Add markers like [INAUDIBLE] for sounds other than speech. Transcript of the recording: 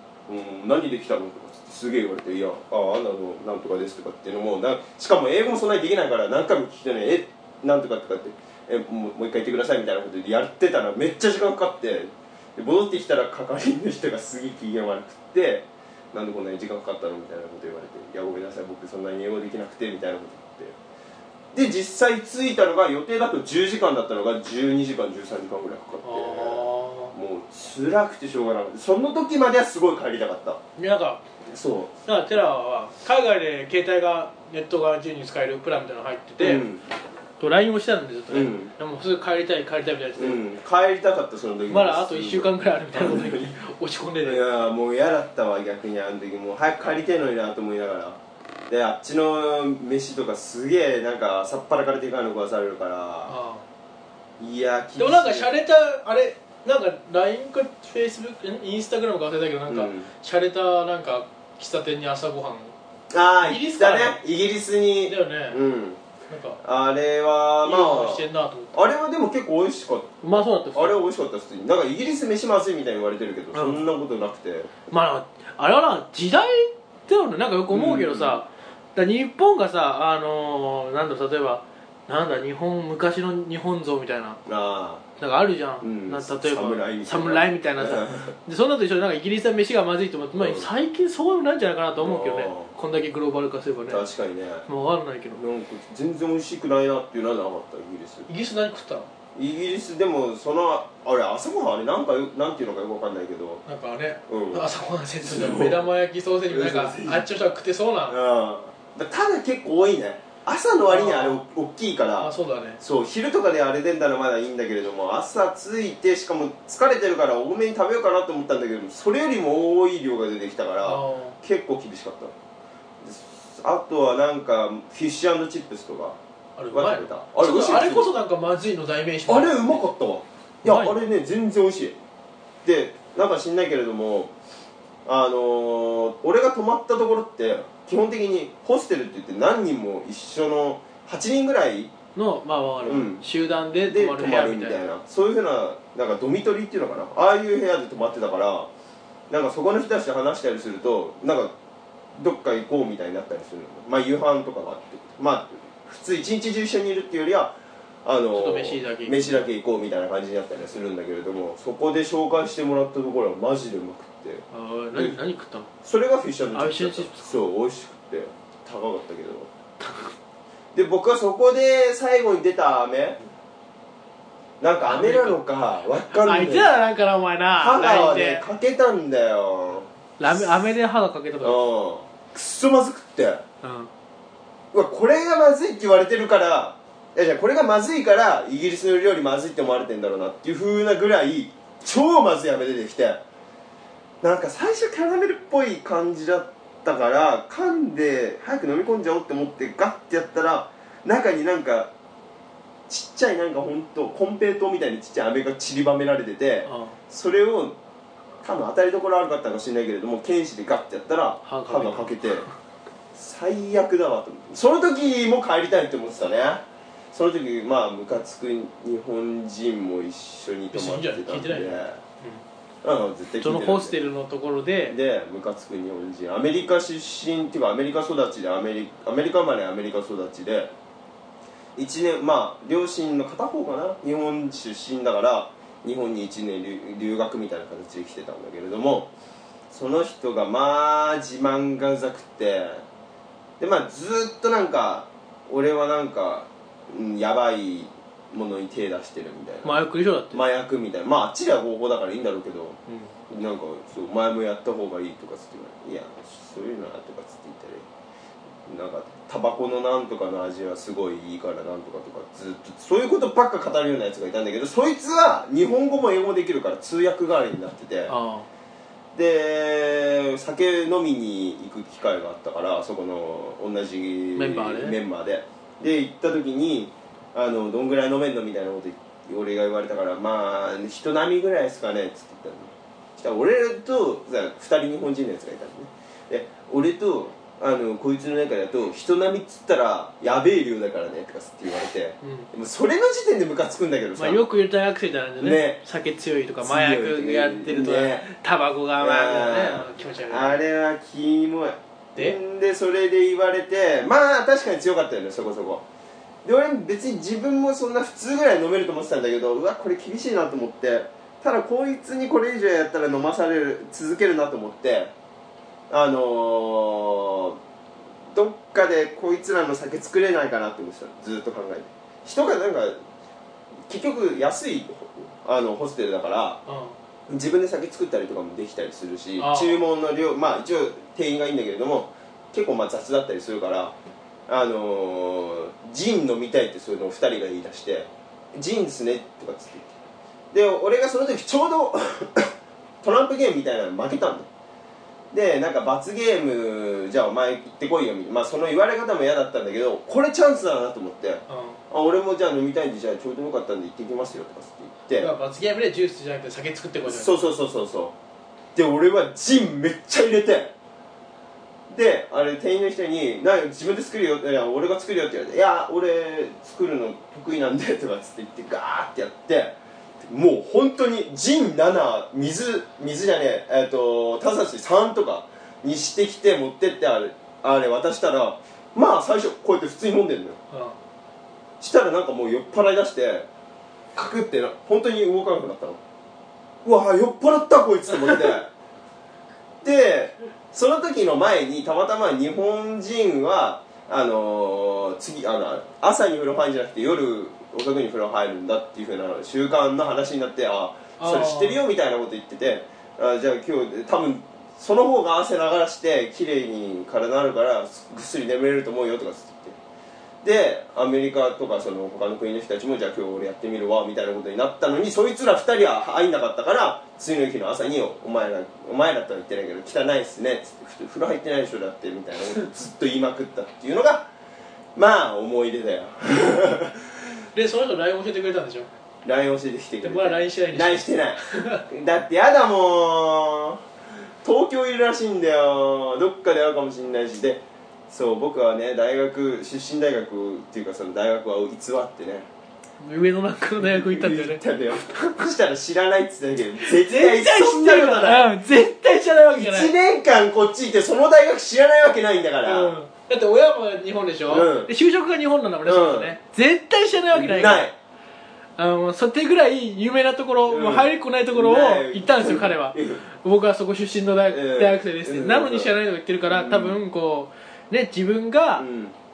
うん何で来たの?」とかっつってすげえ言われて「いやああなのなんとかです」とかっていうのもなしかも英語もそんなにできないから何回も聞いてね「えなんとか」とかって「えもうもう一回言ってください」みたいなことでやってたらめっちゃ時間かかってで戻ってきたら係員の人がすげえ機嫌悪くって「なんでこんなに時間かかったの?」みたいなこと言われて「いやごめんなさい僕そんなに英語できなくて」みたいなこと言って。で実際着いたのが予定だと10時間だったのが12時間13時間ぐらいかかってもう辛くてしょうがなくてその時まではすごい帰りたかったなんかそだからテラは海外で携帯がネットが自由に使えるプランみたいなの入ってうて、うんと LINE をしてたんでずっとね、うんでもすぐ帰りたい帰りたいみたいなやつうで、ん、帰りたかったその時もまだあと1週間ぐらいあるみたいなことに落ち込んでいてやもう嫌だったわ逆にあの時もう早く帰りてえのになと思いながらであっちの飯とかすげえなんかさっぱらからでかいの食わされるからあいや厳しあいでもなんか洒落たあれなんか LINE か Facebook んインスタグラムか忘れたけどなんか、うん洒落たなんか喫茶店に朝ごはんああイギリ行っスかたらねイギリスにだよね、うんなんかあれはいいま顔してんなと思ってああれはでも結構美味しかったうまそうだったあれは美味しかった普通になんかイギリス飯まずいみたいに言われてるけど、んそんなことなくてまああれはな時代だよねなんかよく思うけどさ、だから日本がさあのー、なんだろう例えばなんだ日本昔の日本像みたいなあなんかあるじゃん、うんな例えば侍みたいな侍みたいなさでそんなと一緒になんかイギリスは飯がまずいと思って、まあうん、最近そうなんじゃないかなと思うけどねあーこんだけグローバル化すればあね確かにねもう分かんないけどなんか全然美味しくないなっていうのはなかったイギリスイギリス何食ったのイギリスでもそのあれ朝ごはんあれなんかよなんていうのかよくわかんないけどなんかね、うん朝ごはん説明目玉焼きソーセージなんかあっちの人は食ってそううんなだただ結構多いね朝の割にあれお大きいかあらそうだねそう昼とかであれ出んだらまだいいんだけれども朝着いてしかも疲れてるから多めに食べようかなと思ったんだけどそれよりも多い量が出てきたからあ結構厳しかったですあとはなんかフィッシュチップスとかーあれうまい食べのたああれ美れ味しいこそなんかまずいの代名詞あれうまかったわいうやまいあれね全然美味しいでなんか知んないけれどもあのー俺が泊まったところって基本的にホステルって言って何人も一緒の8人ぐらいのまあわかる、うん集団でで泊ま泊る部ま屋るみみたたいいななそういうふうななんかドミトリーっていうのかなああいう部屋で泊まってたからなんかそこの人たちと話したりするとなんかどっか行こうみたいになったりするのまあ夕飯とかがあってまあ普通一日中一緒にいるっていうよりはあちょっのと飯だけ飯だけ行こうみたいな感じになったりはするんだけれどもそこで紹介してもらったところはマジでうまくってあー何何食ったのそれがフィッシュチップあフィッシュチップスそう美味しくて高かったけどで僕はそこで最後に出た飴なんか飴なのかわかんなあいいつらなんかなお前な歯が LINE ねでかけたんだよラメ飴で歯がかけたうんからくっそまずくってうんうわこれがまずいって言われてるからいやじゃあこれがまずいからイギリスの料理まずいって思われてんだろうなっていう風なぐらい超まずい飴出てきてなんか最初キャラメルっぽい感じだったから噛んで早く飲み込んじゃおうって思ってガッてやったら中になんかちっちゃいなんかほんとコンペイトーみたいにちっちゃい飴が散りばめられててあそれを多分当たりどころ悪かったかもしれないけれども剣士でガッてやったら歯歯が欠けたが欠けて最悪だわと思ってその時も帰りたいって思ってたねその時まあムカつく日本人も一緒に泊まって別たんでにいいんじゃない聞いてないようん絶対聞いてないそのホステルルのところででムカつく日本人アメリカ出身っていうかアメリカ育ちでアメリアメリカ生まれアメリカ育ちで一年まあ両親の片方かな日本出身だから日本に1年留留学みたいな形で来てたんだけれどもその人がまあ自慢がうざくってでまあずっとなんか俺はなんか、うん、やばいものに手出してるみたいな、麻薬でしょだって、麻薬みたいなまああっちでは合法だからいいんだろうけどうんなんかそう前もやった方がいいとかつって言われていやそういうのはとかつって言ったらなんかタバコのなんとかの味はすごいいいからなんとかとかずっとそういうことばっか語るようなやつがいたんだけどそいつは日本語も英語もできるから通訳代わりになっててあで酒飲みに行く機会があったからそこの同じメンバーでメンバーでで行った時にあのどんぐらい飲めんのみたいなこと俺が言われたからまあ人並みぐらいですかねっつって言ったのそしたら俺とさ2人日本人のやつがいたのねで俺とあのこいつの中だと人並みっつったらやべえ量だからねとかつって言われてあ、うんでもそれの時点でムカつくんだけどさ、まあ、よく言う大学生ってあるんでねね酒強いとか強麻いとか薬やってるとねタバコがまあうね気持ち悪いあれはキモいでんでそれで言われてまあ確かに強かったよねそこそこで俺別に自分もそんな普通ぐらい飲めると思ってたんだけどうわこれ厳しいなと思ってただこいつにこれ以上やったら飲まされる続けるなと思ってあのー、どっかでこいつらの酒作れないかなって思ってたのずっと考えて人がなんか結局安いあのホステルだからう自分で酒作ったりとかもできたりするしああ注文の量まあ一応店員がいいんだけれども結構まあ雑だったりするからあのージン飲みたいってそういうのを2人が言い出して「ジンですね」とかつって言ってで俺がその時ちょうど [COUGHS] トランプゲームみたいなの負けたんだよでなんか罰ゲームじゃあお前行ってこいよみたいな、まあ、その言われ方も嫌だったんだけどこれチャンスだなと思ってんうんあ俺もじゃあ飲みたいんでじゃあちょうどよかったんで行ってきますよとかつって言って要は罰ゲームでジュースじゃなくて酒作ってこいそううそうそうそうそうで俺はジンめっちゃ入れてであれ店員の人に「な自分で作るよ」いや俺が作るよ」って言われて「いや俺作るの得意なんで」 [LAUGHS] とかつって言ってガーってやってもう本当にジン7水水じゃねええっ、と炭酸水3とかにしてきて持ってってあれあれ渡したらまあ最初こうやって普通に飲んでんのようしたらなんかもう酔っ払い出してカクってな本当に動かなくなったのうわ酔っ払ったこいつと思ってでその時の前にたまたま日本人はあのー次あの朝に風呂入るんじゃなくて夜遅くに風呂入るんだっていうふうな習慣の話になってあそれ知ってるよみたいなこと言っててあじゃあ今日多分その方が汗流して綺麗に体あるからぐっすり眠れると思うよとかつって言ってでアメリカとかその他の国の人たちもじゃあ今日俺やってみるわみたいなことになったのにそいつら2人は入んなかったから次の日の朝に「お前らお前らとは言ってないけど汚いっすね」つってふ風呂入ってないでしょだって」みたいなことをずっと言いまくったっていうのがまあ思い出だよんでその人 LINE 教えてくれたんでしょ LINE 教えてきてくれでもまだ LINE してないんでしょ LINE してないだってやだもん東京いるらしいんだよどっかで会うかもしれないしでそう僕はね大学出身大学っていうかその大学は偽ってね上のランクの大学行ったんだよ言ねったんだよそしたら知らないっつってたけど絶対そんなことないい絶対知らないわけじゃない1年間こっちいてその大学知らないわけないんだから、うんだって親も日本でしょ、うんで就職が日本なんだもんね,、そうだね絶対知らないわけないからないあのそれぐらい有名なところ、うんもう入りこないところをない行ったんですよ彼は僕はそこ出身の大,、うん大学生ですって、うんなのに知らないとか言ってるから、うん多分こうね自分がうん